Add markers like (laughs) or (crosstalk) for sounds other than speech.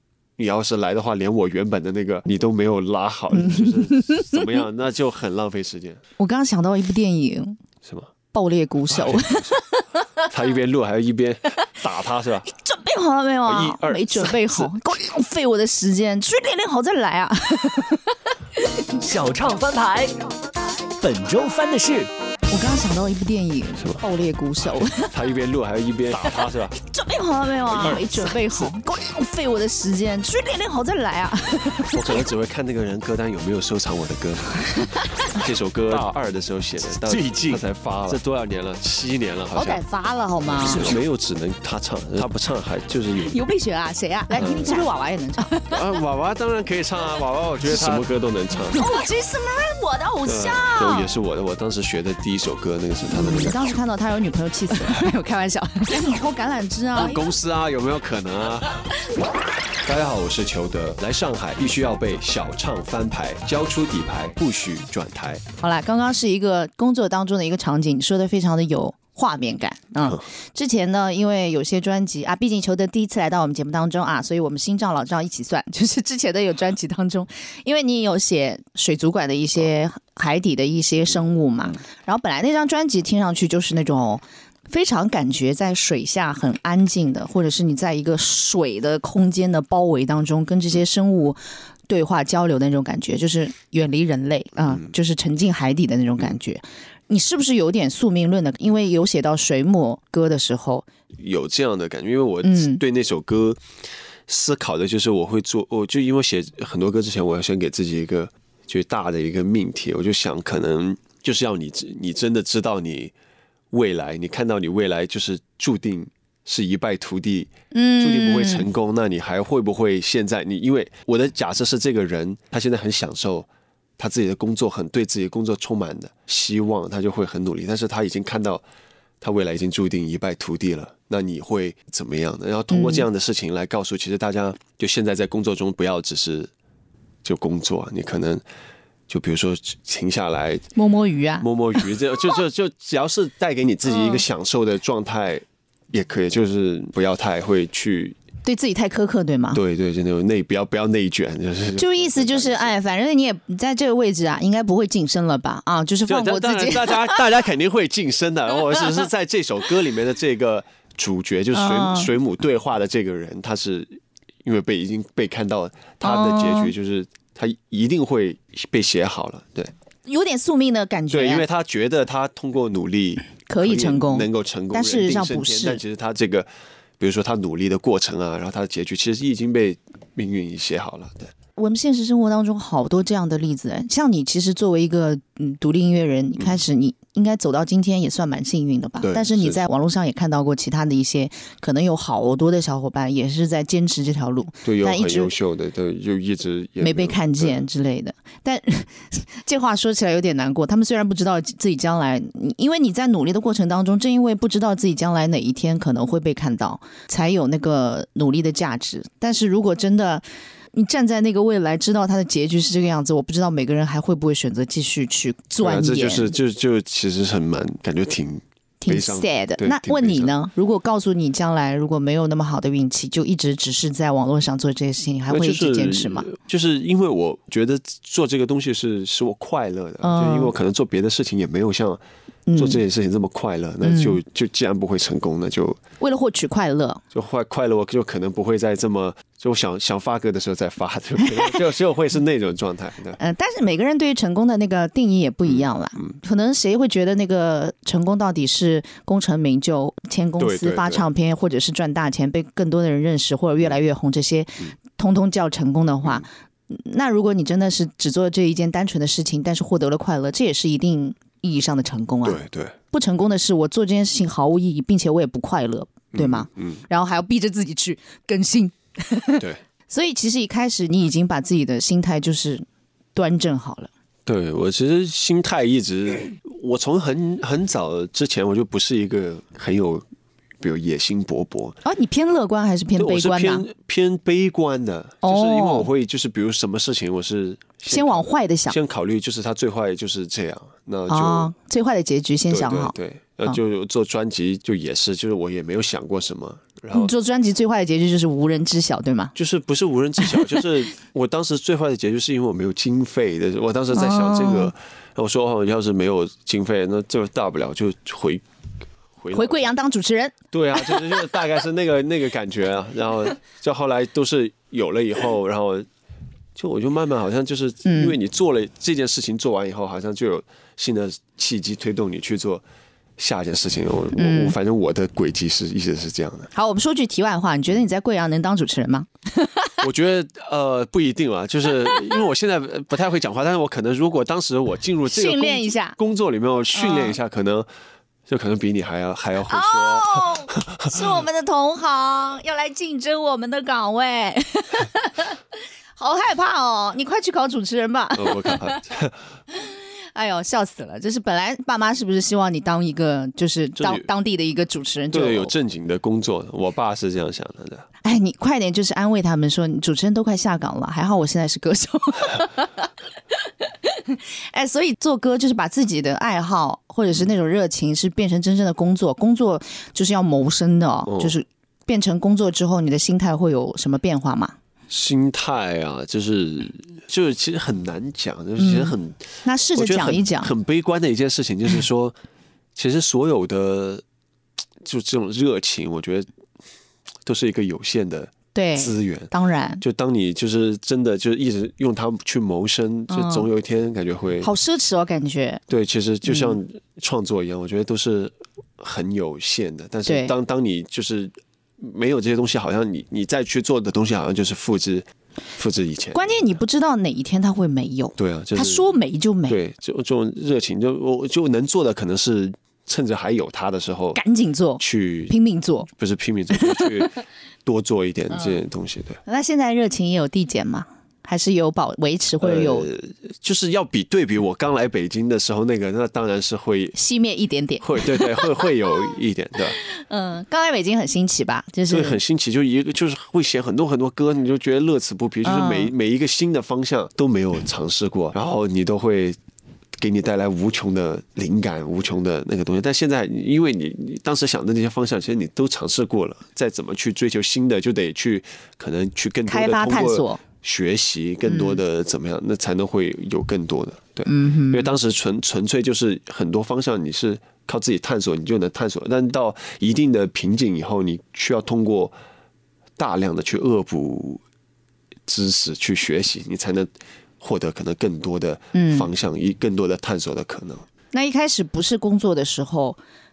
你要是来的话，连我原本的那个你都没有拉好，就是怎么样，那就很浪费时间，我刚刚想到一部电影《是 (laughs) 吗？爆裂鼓手》，他一边录还要一边打他， (laughs) 是吧？准备好了没有啊？一二没准备好，给我浪费我的时间，去练练好再来 (laughs) 啊！小唱翻牌，本周翻的是我刚刚想到一部电影《爆裂鼓手》。他一边录还要一边打他，是 (laughs) 吧？准备好了没有啊？没准备好，给我浪费我的时间，去练练好再来啊！我可能只会看那个人歌单有没有收藏我的歌。这首歌大二的时候写的，到最近他才发了，这多少年了？七年了，好好歹像。发了好吗？是没有只能他唱，他不唱还就是有尤碧雪啊，谁啊？来听听，是不是娃娃也能唱？啊，娃娃当然可以唱啊，娃娃我觉得什么歌都能唱。哦，这是我的偶像。对，也是我的，我当时学的第一首歌，那个是他的那 (laughs) 你个当时看到他有女朋友，气死了！没有开玩笑，哎，你抽橄榄枝啊！公司啊，有没有可能啊？ (laughs) 大家好，我是裘德，来上海必须要被小唱翻牌，交出底牌，不许转台。好啦，刚刚是一个工作当中的一个场景，说的非常的有画面感嗯。之前呢，因为有些专辑啊，毕竟裘德第一次来到我们节目当中啊，所以我们新账老账一起算， (laughs) 就是之前的有专辑当中，因为你有写水族馆的一些海底的一些生物嘛，然后本来那张专辑听上去就是那种。非常感觉在水下很安静的，或者是你在一个水的空间的包围当中，跟这些生物对话交流的那种感觉，就是远离人类嗯啊、就是沉浸海底的那种感觉。你是不是有点宿命论的？因为有写到水母歌的时候，有这样的感觉，因为我嗯对那首歌思考的就是我会做，我就因为写很多歌之前，我要先给自己一个就是大的一个命题，我就想可能就是要你知你真的知道你未来，你看到你未来就是注定。是一败涂地，嗯注定不会成功。那你还会不会现在你？因为我的假设是，这个人他现在很享受他自己的工作，很对自己的工作充满的希望，他就会很努力。但是他已经看到他未来已经注定一败涂地了，那你会怎么样呢？然后通过这样的事情来告诉，其实大家就现在在工作中不要只是就工作，你可能就比如说停下来摸摸鱼啊，摸摸鱼，这就就就只要是带给你自己一个享受的状态。也可以，就是不要太会去，对自己太苛刻，对吗？对对，就那种内不要不要内卷，就是就意思就是，哎，反正你也你在这个位置啊，应该不会晋升了吧？啊，就是就放过当自然己。(laughs) 大家大家肯定会晋升的，我只是在这首歌里面的这个主角，就是水嗯母水母对话的这个人，他是因为被已经被看到他的结哦局，就是他一定会被写好了，对有点宿命的感觉，啊对，因为他觉得他通过努力可以成功，能够成功，但事实上人定胜不天是但其实他这个，比如说他努力的过程啊，然后他的结局其实已经被命运写好了，对。我们现实生活当中好多这样的例子，哎像你其实作为一个嗯独立音乐人，你开始你应该走到今天也算蛮幸运的吧对？但是你是在网络上也看到过其他的一些，可能有好多的小伙伴也是在坚持这条路，对，有但一很直优秀的，对，就一直也没被有啊看见之类的。但 (laughs) 这话说起来有点难过，他们虽然不知道自己将来，你因为你在努力的过程当中，正因为不知道自己将来哪一天可能会被看到，才有那个努力的价值。但是如果真的你站在那个未来，知道它的结局是这个样子，我不知道每个人还会不会选择继续去对钻啊，研。这就是就就其实很蛮，感觉挺挺悲伤 sad 的。对那挺问悲你伤呢？如果告诉你将来如果没有那么好的运气，就一直只是在网络上做这些事情， (laughs) 还那会一哎就直是坚持吗？就是因为我觉得做这个东西是使我快乐的，嗯啊就因为我可能做别的事情也没有像嗯做这件事情这么快乐，那就就既然不会成功，那就为了获取快乐，就快快乐，我就可能不会再这么就想想发歌的时候再发， (laughs) 就就就会是那种状态 (laughs) 对。嗯，但是每个人对于成功的那个定义也不一嗯样啦。可能谁会觉得那个成功到底是功成名就、签公对司、对发对嗯唱片，或者是赚大钱、被更多的人认识，或者越来越红，这些通通叫成功的话，那如果你真的是只做这一件单纯的事情，但是获得了快乐，这也是一定意义上的成功啊。对对，不成功的是我做这件事情毫无意义，并且我也不快乐，对吗？嗯，然后还要逼着自己去更新。对。 (laughs) 所以其实一开始你已经把自己的心态就是端正好了。对我其实心态一直，我从很很早之前我就不是一个很有，比如野心勃勃，哦，你偏乐观还是偏对，悲我是观呢、偏偏悲观的，哦就是因为我会就是比如什么事情我是先往坏的想先考虑，就是它最坏就是这样，那就、啊，最坏的结局先对想好。嗯对对，呃，就做专辑就也是，就是我也没有想过什么，然后你嗯做专辑最坏的结局就是无人知晓，对吗？就是不是无人知 (laughs) 晓，就是我当时最坏的结局是因为我没有经费的。我当时在想这个，我说哦，要是没有经费，那就大不了就回回回贵阳当主持人，对啊，就是就是大概是那个那个感觉啊。(laughs) 然后就后来都是有了以后，然后就我就慢慢好像就是嗯因为你做了这件事情做完以后，好像就有新的契机推动你去做下一件事情。我嗯我我反正我的轨迹是一直是这样的。好，我们说句题外话，你觉得你在贵阳能当主持人吗？我觉得呃不一定 (laughs) 啊，就是因为我现在呃不太会讲话，但是我可能如果当时我进入这个训练工一下嗯工作里面，我训练一下，可能就可能比你还要还要会说。哦， (laughs) 是 (laughs) 我们的同行，要来竞争我们的岗 (laughs) 位，好害怕哦！你快去考主持人吧！呃我看哎呦，笑死了！就是本来爸妈是不是希望你当一个就是这当里当地的一个主持人就？对有正经的工作，我爸是这样想的的。哎，你快点就是安慰他们说，你主持人都快下岗了，还好我现在是歌手。 (laughs) 哎，所以做歌就是把自己的爱好或者是那种热情是变成真正的工作，工作就是要谋生的、哦，哦就是变成工作之后，你的心态会有什么变化吗？心态啊，就是就是其实很难讲，就是其实很、那试哦我着觉得嗯讲很一讲，很悲观的一件事情就是说， (laughs) 其实所有的就这种热情，我觉得都是一个有限的对，资源。当然，就当你就是真的就是一直用它去谋生，就总有一天感觉会、嗯好奢侈哦，感觉对。其实就像嗯创作一样，我觉得都是很有限的。但对是当当你就是没有这些东西，好像你你再去做的东西，好像就是复制复制以前。关键你不知道哪一天他会没有，对啊，就是他说没就没，对，就这种热情，就我就能做的可能是趁着还有它的时候赶紧做，去拼命做。不是拼命做，就 (laughs) 去多做一点这嗯些东西。对，那现在热情也有递减吗？还是有保维持或者有呃就是要比对比我刚来北京的时候那个，那当然是会熄灭一点点。会，对对，会会有一点对吧，嗯，刚来北京很新奇吧？就所是以很新奇，就一个就是会写很多很多歌，你就觉得乐此不疲，就是每、嗯每一个新的方向都没有尝试过，然后你都会。给你带来无穷的灵感，无穷的那个东西。但现在，因为你你当时想的那些方向，其实你都尝试过了，再怎么去追求新的，就得去可能去更多的开发通过探索嗯学习更多的怎么样，那才能会有更多的对，因为当时纯纯粹就是很多方向你是靠自己探索，你就能探索，但到一定的瓶颈以后，你需要通过大量的去恶补知识去学习，你才能获得可能更多的嗯方向，以更多的探索的可能。那一开始不是工作的时候，